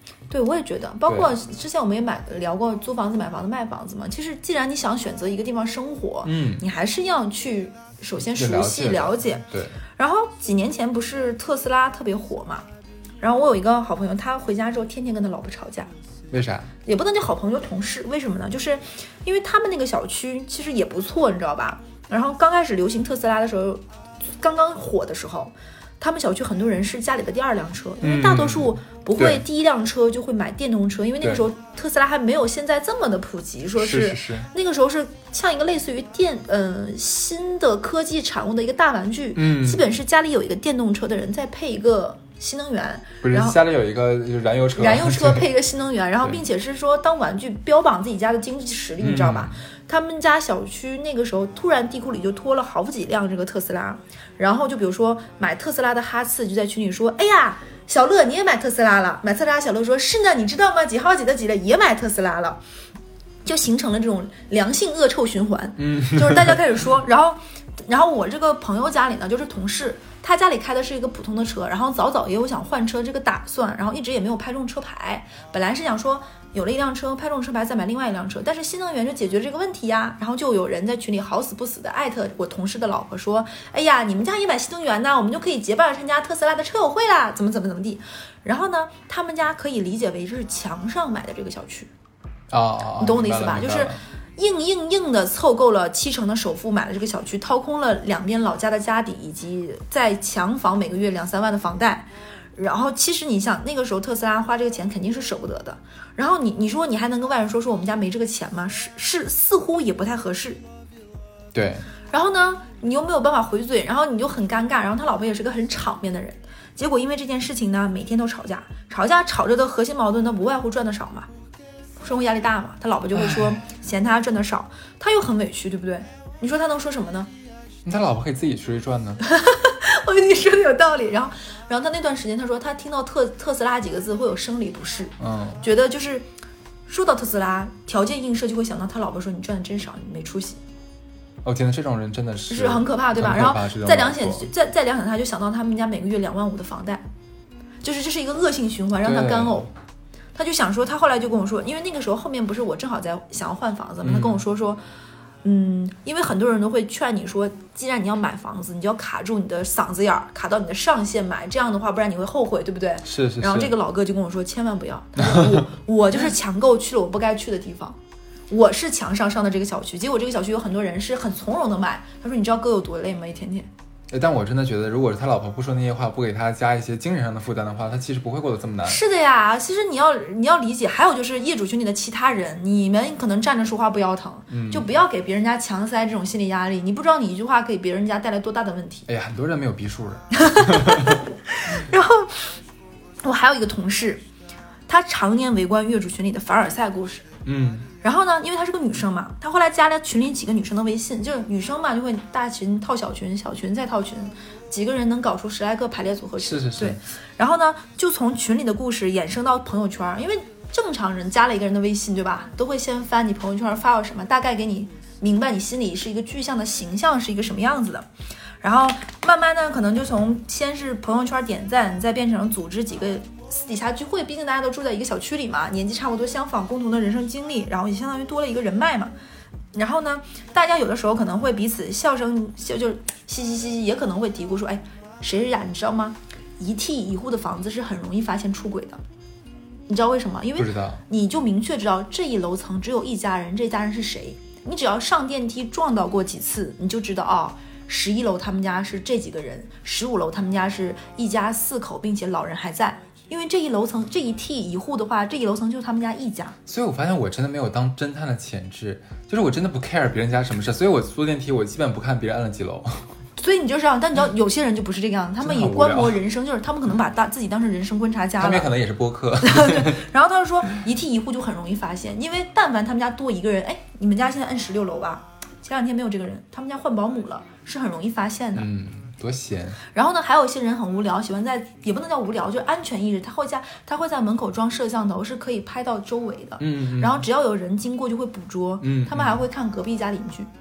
对，我也觉得，包括之前我们也买聊过租房子、买房子、卖房子嘛。其实，既然你想选择一个地方生活，嗯，你还是要去首先去熟了悉解了解。对，然后几年前不是特斯拉特别火嘛，然后我有一个好朋友，他回家之后天天跟他老婆吵架，为啥？也不能叫好朋友，同事。为什么呢？就是因为他们那个小区其实也不错，你知道吧？然后刚开始流行特斯拉的时候，刚刚火的时候，他们小区很多人是家里的第二辆车，嗯因为大多数不会对第一辆车就会买电动车，因为那个对时候特斯拉还没有现在这么的普及，说是是是，那个时候是像一个类似于电，嗯、新的科技产物的一个大玩具，嗯基本是家里有一个电动车的人再配一个新能源，不是然后家里有一个就是燃油车，燃油车配一个新能源，然后对并且是说当玩具标榜自己家的经济实力，嗯你知道吧？他们家小区那个时候突然地库里就拖了好几辆这个特斯拉，然后就比如说买特斯拉的哈次就在群里说，哎呀。小乐，你也买特斯拉了？买特斯拉，小乐说：“是呢，你知道吗？几号几的几的也买特斯拉了，就形成了这种良性恶臭循环。嗯，就是大家开始说， 然后，然后我这个朋友家里呢，就是同事，他家里开的是一个普通的车，然后早早也有想换车这个打算，然后一直也没有拍中车牌，本来是想说有了一辆车拍中车牌再买另外一辆车，但是新能源就解决这个问题呀，然后就有人在群里好死不死的艾特我同事的老婆说，哎呀，你们家也买新能源呐，我们就可以结伴参加特斯拉的车友会啦，怎么怎么怎么地，然后呢，他们家可以理解为这是墙上买的这个小区。啊啊，你懂我的明意白思了吧？就明白是了硬硬硬的凑够了七成的首付，买了这个小区，掏空了两边老家的家底，以及在强房每个月两三万的房贷。然后其实你想，那个时候特斯拉花这个钱肯定是舍不得的。然后你你说你还能跟外人说说我们家没这个钱吗？是是，似乎也不太合适。对，然后呢，你又没有办法回嘴，然后你就很尴尬。然后他老婆也是个很场面的人，结果因为这件事情呢，每天都吵架，吵架吵着的核心矛盾，那不外乎赚的少嘛，生活压力大嘛。他老婆就会说嫌他赚的少，他又很委屈，对不对？你说他能说什么呢？ 那他老婆可以自己出去转呢。我觉得你说的有道理。然后，然后他那段时间，他说他听到特特斯拉几个字会有生理不适，嗯，觉得就是说到特斯拉，条件映射就会想到他老婆说你赚的真少，你没出息。我哦天呐，这种人真的就是是很可怕，对吧？很然可怕后这种再两老想婆，再再两想，他就想到他们家每个月两万五的房贷，就是这是一个恶性循环，让他干呕。他就想说，他后来就跟我说，因为那个时候后面不是我正好在想要换房子嘛，嗯他跟我说说，嗯，因为很多人都会劝你说，既然你要买房子，你就要卡住你的嗓子眼儿，卡到你的上限买，这样的话，不然你会后悔，对不对？是是是。然后这个老哥就跟我说，千万不要，他说我我就是强购去了我不该去的地方。我是强上上的这个小区，结果这个小区有很多人是很从容的买。他说：“你知道哥有多累吗？一天天。哎但我真的觉得，如果是他老婆不说那些话，不给他加一些精神上的负担的话，他其实不会过得这么难”。是的呀，其实你要你要理解。还有就是业主群里的其他人，你们可能站着说话不腰疼，就不要给别人家强塞这种心理压力。你不知道你一句话给别人家带来多大的问题。哎呀，很多人没有逼数的，然后我还有一个同事，她常年围观业主群里的凡尔赛故事。嗯，然后呢，因为她是个女生嘛，她后来加了群里几个女生的微信，就是女生嘛就会大群套小群，小群再套群，几个人能搞出十来个排列组合是群。是是对，然后呢，就从群里的故事衍生到朋友圈儿，因为正常人加了一个人的微信，对吧？都会先翻你朋友圈儿发了什么，大概给你明白你心里是一个具象的形象是一个什么样子的。然后慢慢呢，可能就从先是朋友圈点赞，再变成组织几个私底下聚会，毕竟大家都住在一个小区里嘛，年纪差不多相仿，共同的人生经历，然后也相当于多了一个人脉嘛。然后呢，大家有的时候可能会彼此笑声笑，就是嘻嘻嘻嘻，也可能会嘀咕说，哎，谁谁呀，你知道吗？一梯一户的房子是很容易发现出轨的，你知道为什么？因为不知道。你就明确知道这一楼层只有一家人，这家人是谁。你只要上电梯撞到过几次，你就知道哦，十一楼他们家是这几个人，十五楼他们家是一家四口，并且老人还在。因为这一楼层这一梯一户的话，这一楼层就是他们家一家。所以我发现我真的没有当侦探的潜质，就是我真的不 care 别人家什么事，所以我坐电梯我基本不看别人按了几楼。所以你就这样，但你知道有些人就不是这个样子，他们真的以好嗯无观摩聊人生，就是他们可能把大自己当成人生观察家他了们也。可能也是播客，然后他就说一梯一户就很容易发现，因为但凡他们家多一个人，哎，你们家现在摁十六楼吧，前两天没有这个人，他们家换保姆了，是很容易发现的。嗯，多闲。然后呢，还有一些人很无聊，喜欢在也不能叫无聊，就是安全意识，他会在他会在门口装摄像头，是可以拍到周围的。嗯嗯然后只要有人经过就会捕捉，嗯他们还会看隔壁家邻居。